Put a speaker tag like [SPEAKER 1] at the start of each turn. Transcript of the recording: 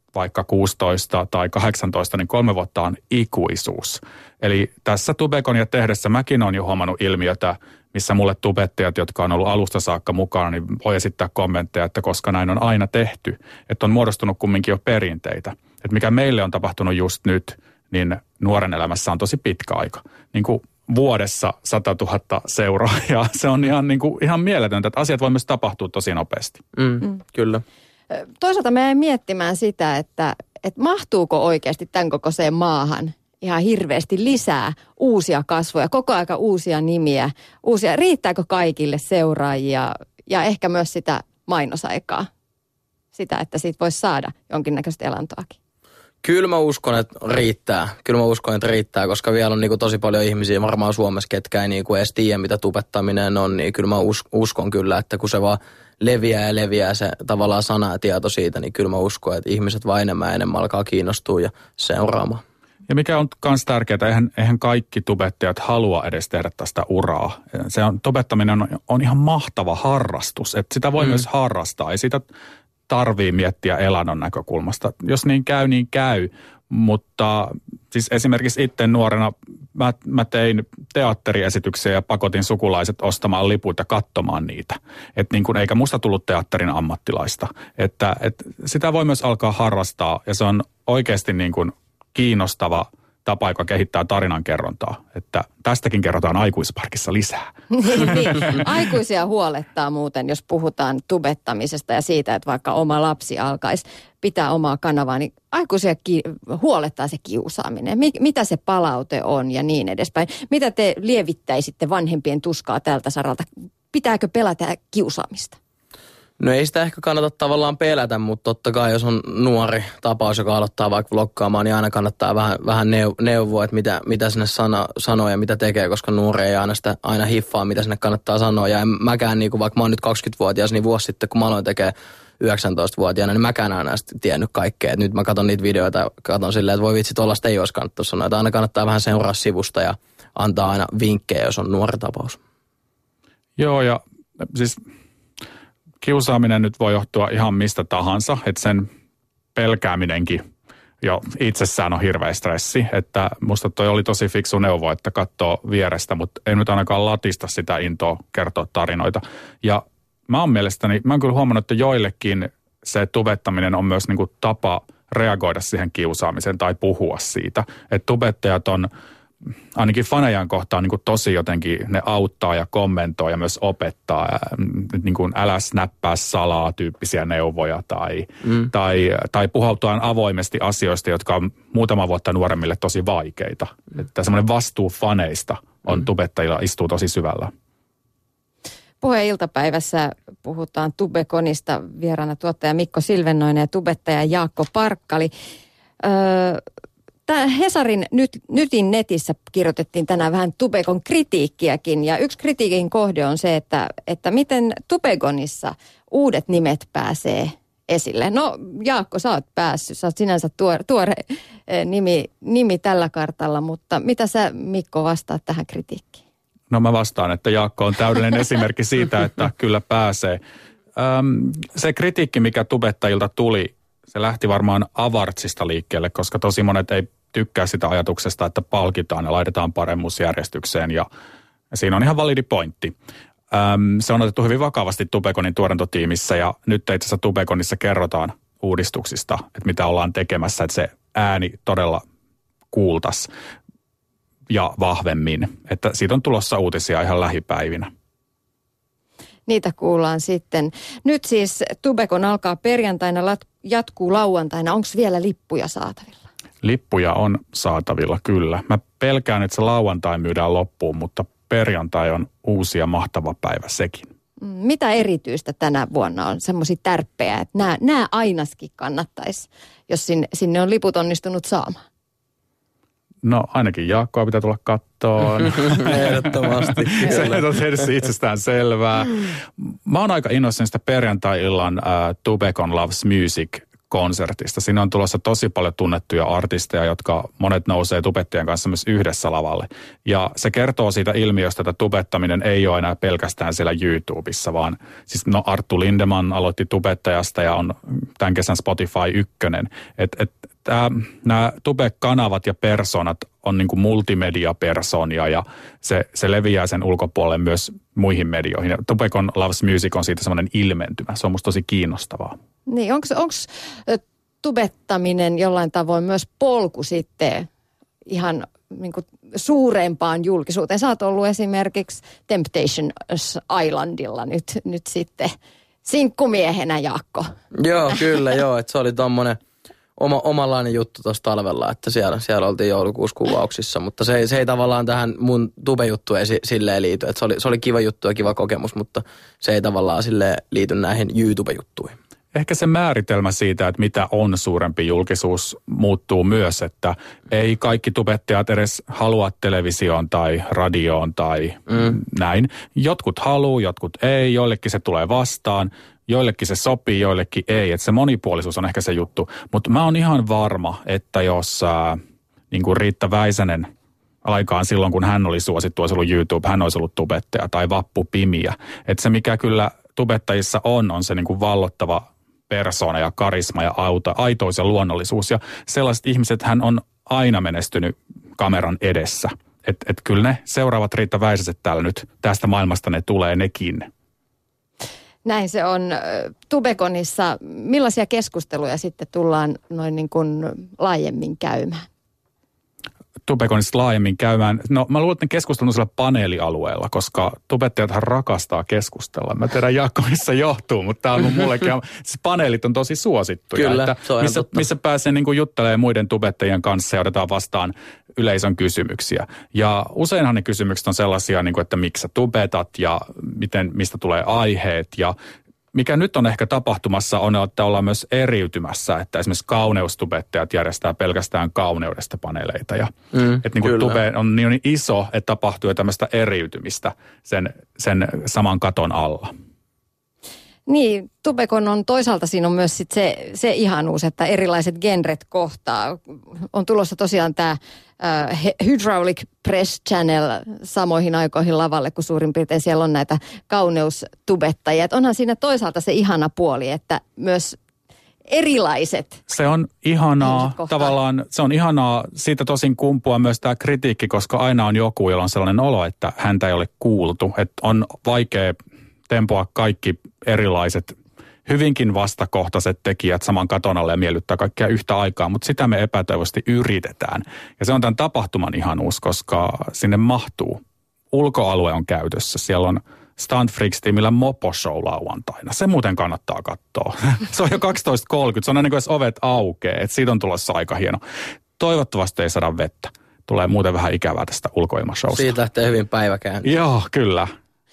[SPEAKER 1] vaikka 16 tai 18, niin kolme vuotta on ikuisuus. Eli tässä tubekonia tehdessä mäkin olen jo huomannut ilmiötä, missä mulle tubettajat, jotka on ollut alusta saakka mukana, niin voi esittää kommentteja, että koska näin on aina tehty, että on muodostunut kumminkin jo perinteitä. Että mikä meille on tapahtunut just nyt, niin nuoren elämässä on tosi pitkä aika. Niin kuin vuodessa 100 000 seuraa ja se on ihan, niin kuin, ihan mieletöntä, että asiat voi myös tapahtua tosi nopeasti.
[SPEAKER 2] Mm, mm. Kyllä.
[SPEAKER 3] Toisaalta me miettimään sitä, että, että mahtuuko oikeasti tämän kokoiseen maahan ihan hirveästi lisää uusia kasvoja, koko aika uusia nimiä, uusia, riittääkö kaikille seuraajia ja ehkä myös sitä mainosaikaa, sitä, että siitä voisi saada jonkinnäköistä elantoakin.
[SPEAKER 2] Kyllä mä uskon, että riittää. Kyllä mä uskon, että riittää, koska vielä on niinku tosi paljon ihmisiä varmaan Suomessa, ketkä ei niinku edes tiedä, mitä tubettaminen on, niin kyllä mä uskon kyllä, että kun se vaan leviää ja leviää se tavallaan sana ja tieto siitä, niin kyllä mä uskon, että ihmiset vain enemmän ja enemmän alkaa kiinnostua ja seuraamaan.
[SPEAKER 1] Ja mikä on myös tärkeää, eihän, eihän kaikki tubettajat halua edes tehdä tästä uraa. Se on, tubettaminen on, on ihan mahtava harrastus, että sitä voi mm. myös harrastaa. Ei sitä tarvii miettiä elannon näkökulmasta. Jos niin käy, niin käy. Mutta siis esimerkiksi itse nuorena mä, mä tein teatteriesityksiä ja pakotin sukulaiset ostamaan lipuita katsomaan niitä. Et niin kun, eikä musta tullut teatterin ammattilaista. Että, et sitä voi myös alkaa harrastaa ja se on oikeasti niin kuin kiinnostava – tapa, joka kehittää tarinankerrontaa. Että tästäkin kerrotaan aikuisparkissa lisää.
[SPEAKER 3] niin, niin. Aikuisia huolettaa muuten, jos puhutaan tubettamisesta ja siitä, että vaikka oma lapsi alkaisi pitää omaa kanavaa, niin aikuisia ki- huolettaa se kiusaaminen. Mi- mitä se palaute on ja niin edespäin. Mitä te lievittäisitte vanhempien tuskaa tältä saralta? Pitääkö pelätä kiusaamista?
[SPEAKER 2] No ei sitä ehkä kannata tavallaan pelätä, mutta totta kai jos on nuori tapaus, joka aloittaa vaikka vloggaamaan, niin aina kannattaa vähän, vähän neuvoa, että mitä, mitä sinne sana, sanoo ja mitä tekee, koska nuori ei aina sitä aina hiffaa, mitä sinne kannattaa sanoa. Ja en mäkään, niin kuin, vaikka mä oon nyt 20-vuotias, niin vuosi sitten, kun mä aloin tekemään 19-vuotiaana, niin mäkään aina tiennyt kaikkea. Et nyt mä katson niitä videoita ja katson silleen, että voi vitsi, tuollaista ei olisi kannattaa sanoa. Että aina kannattaa vähän seuraa sivusta ja antaa aina vinkkejä, jos on nuori tapaus.
[SPEAKER 1] Joo, ja siis kiusaaminen nyt voi johtua ihan mistä tahansa, että sen pelkääminenkin jo itsessään on hirveä stressi, että musta toi oli tosi fiksu neuvo, että katsoo vierestä, mutta ei nyt ainakaan latista sitä intoa kertoa tarinoita. Ja mä oon mielestäni, mä oon kyllä huomannut, että joillekin se tubettaminen on myös niinku tapa reagoida siihen kiusaamiseen tai puhua siitä. Että tubettajat on ainakin fanejan kohtaan niin kuin tosi jotenkin ne auttaa ja kommentoi ja myös opettaa. Niin kuin älä snappaa salaa tyyppisiä neuvoja tai, mm. tai, tai puhautua avoimesti asioista, jotka on muutama vuotta nuoremmille tosi vaikeita. Mm. Että semmoinen vastuu faneista on mm. tubettajilla istuu tosi syvällä.
[SPEAKER 3] Puheen iltapäivässä puhutaan Tubekonista vieraana tuottaja Mikko Silvennoinen ja tubettaja Jaakko Parkkali. Öö, Tämä Hesarin nyt, Nytin netissä kirjoitettiin tänään vähän Tubekon kritiikkiäkin ja yksi kritiikin kohde on se, että, että miten Tubegonissa uudet nimet pääsee esille. No Jaakko, sä oot päässyt, sä oot sinänsä tuore, tuore eh, nimi, nimi tällä kartalla, mutta mitä sä Mikko vastaat tähän kritiikkiin?
[SPEAKER 1] No mä vastaan, että Jaakko on täydellinen esimerkki siitä, että kyllä pääsee. Öm, se kritiikki, mikä tubettajilta tuli, se lähti varmaan avartsista liikkeelle, koska tosi monet ei tykkää sitä ajatuksesta, että palkitaan ja laitetaan paremmuusjärjestykseen ja siinä on ihan validi pointti. Se on otettu hyvin vakavasti Tubekonin tuotantotiimissä ja nyt itse asiassa Tubekonissa kerrotaan uudistuksista, että mitä ollaan tekemässä, että se ääni todella kuultas ja vahvemmin. Että siitä on tulossa uutisia ihan lähipäivinä.
[SPEAKER 3] Niitä kuullaan sitten. Nyt siis Tubekon alkaa perjantaina, jatkuu lauantaina. Onko vielä lippuja saatavilla?
[SPEAKER 1] Lippuja on saatavilla kyllä. Mä pelkään, että se lauantai myydään loppuun, mutta perjantai on uusi ja mahtava päivä sekin.
[SPEAKER 3] Mm, mitä erityistä tänä vuonna on semmoisia tärppejä, että nämä, nämä ainaskin kannattaisi, jos sinne, sinne on liput onnistunut saamaan?
[SPEAKER 1] No ainakin Jaakkoa pitää tulla kattoon.
[SPEAKER 2] Ehdottomasti.
[SPEAKER 1] se on tietysti itsestään selvää. Mä oon aika innoissani sitä perjantai-illan uh, Tubecon Loves Music konsertista. Siinä on tulossa tosi paljon tunnettuja artisteja, jotka monet nousee tubettien kanssa myös yhdessä lavalle. Ja se kertoo siitä ilmiöstä, että tubettaminen ei ole enää pelkästään siellä YouTubessa, vaan siis no Arttu Lindeman aloitti tubettajasta ja on tämän kesän Spotify ykkönen. Et, et, nämä tube-kanavat ja personat on niin kuin multimedia-personia ja se, se leviää sen ulkopuolelle myös muihin medioihin. Ja Tubecon Loves Music on siitä semmoinen ilmentymä. Se on musta tosi kiinnostavaa.
[SPEAKER 3] Niin, onko tubettaminen jollain tavoin myös polku sitten ihan niin kuin suurempaan julkisuuteen? Sä oot ollut esimerkiksi Temptation Islandilla nyt, nyt sitten sinkkumiehenä, Jaakko.
[SPEAKER 2] Joo, kyllä joo. Että se oli tommonen oma, omanlainen juttu tuossa talvella, että siellä, siellä oltiin joulukuussa kuvauksissa, mutta se, se ei tavallaan tähän mun tube-juttu ei silleen liity. Että se, oli, se oli kiva juttu ja kiva kokemus, mutta se ei tavallaan sille liity näihin YouTube-juttuihin.
[SPEAKER 1] ehkä se määritelmä siitä, että mitä on suurempi julkisuus, muuttuu myös, että ei kaikki tubettajat edes halua televisioon tai radioon tai mm. näin. Jotkut haluaa, jotkut ei, joillekin se tulee vastaan, joillekin se sopii, joillekin ei. Että se monipuolisuus on ehkä se juttu. Mutta mä oon ihan varma, että jos ää, niin kuin Riitta Väisänen aikaan silloin, kun hän oli suosittu, olisi ollut YouTube, hän olisi ollut tubettaja tai Vappu Pimiä. Että se mikä kyllä tubettajissa on, on se niin kuin vallottava persona ja karisma ja auta, aitous ja luonnollisuus. Ja sellaiset ihmiset hän on aina menestynyt kameran edessä. Että et kyllä ne seuraavat Riitta Väisäset täällä nyt, tästä maailmasta ne tulee nekin.
[SPEAKER 3] Näin se on. Tubekonissa, millaisia keskusteluja sitten tullaan noin niin kuin laajemmin käymään?
[SPEAKER 1] Tubekonista laajemmin käymään. No mä luulen, että ne keskustelun siellä paneelialueella, koska tubettajathan rakastaa keskustella. Mä tiedän Jaakko, missä johtuu, mutta tämä on mullekin. siis paneelit on tosi suosittuja.
[SPEAKER 2] Kyllä,
[SPEAKER 1] että missä,
[SPEAKER 2] totta.
[SPEAKER 1] missä pääsee niin juttelemaan muiden tubettajien kanssa ja otetaan vastaan yleisön kysymyksiä. Ja useinhan ne kysymykset on sellaisia, niin kuin, että miksi sä tubetat ja miten, mistä tulee aiheet ja mikä nyt on ehkä tapahtumassa on, että ollaan myös eriytymässä, että esimerkiksi kauneustubettajat järjestää pelkästään kauneudesta paneeleita. Ja,
[SPEAKER 2] Mm,
[SPEAKER 1] että niin kuin tube on niin iso, että tapahtuu tämmöistä eriytymistä sen, sen saman katon alla.
[SPEAKER 3] Niin, Tubekon on toisaalta siinä on myös sit se, se ihanuus, että erilaiset genret kohtaa. On tulossa tosiaan tämä uh, Hydraulic Press Channel samoihin aikoihin lavalle, kun suurin piirtein siellä on näitä kauneustubettajia. Et onhan siinä toisaalta se ihana puoli, että myös erilaiset.
[SPEAKER 1] Se on ihanaa, tavallaan se on ihanaa, siitä tosin kumpua myös tämä kritiikki, koska aina on joku, jolla on sellainen olo, että häntä ei ole kuultu. Että on vaikea tempoa kaikki erilaiset hyvinkin vastakohtaiset tekijät saman katon alle ja miellyttää kaikkia yhtä aikaa, mutta sitä me epätoivosti yritetään. Ja se on tämän tapahtuman ihanuus, koska sinne mahtuu. Ulkoalue on käytössä, siellä on Stunt Freaks-tiimillä Mopo Show lauantaina. Se muuten kannattaa katsoa. se on jo 12.30, se on ennen kuin ovet aukeaa, että siitä on tulossa aika hieno. Toivottavasti ei saada vettä. Tulee muuten vähän ikävää tästä ulkoilmashowsta.
[SPEAKER 2] Siitä lähtee hyvin päiväkään.
[SPEAKER 1] Joo, kyllä.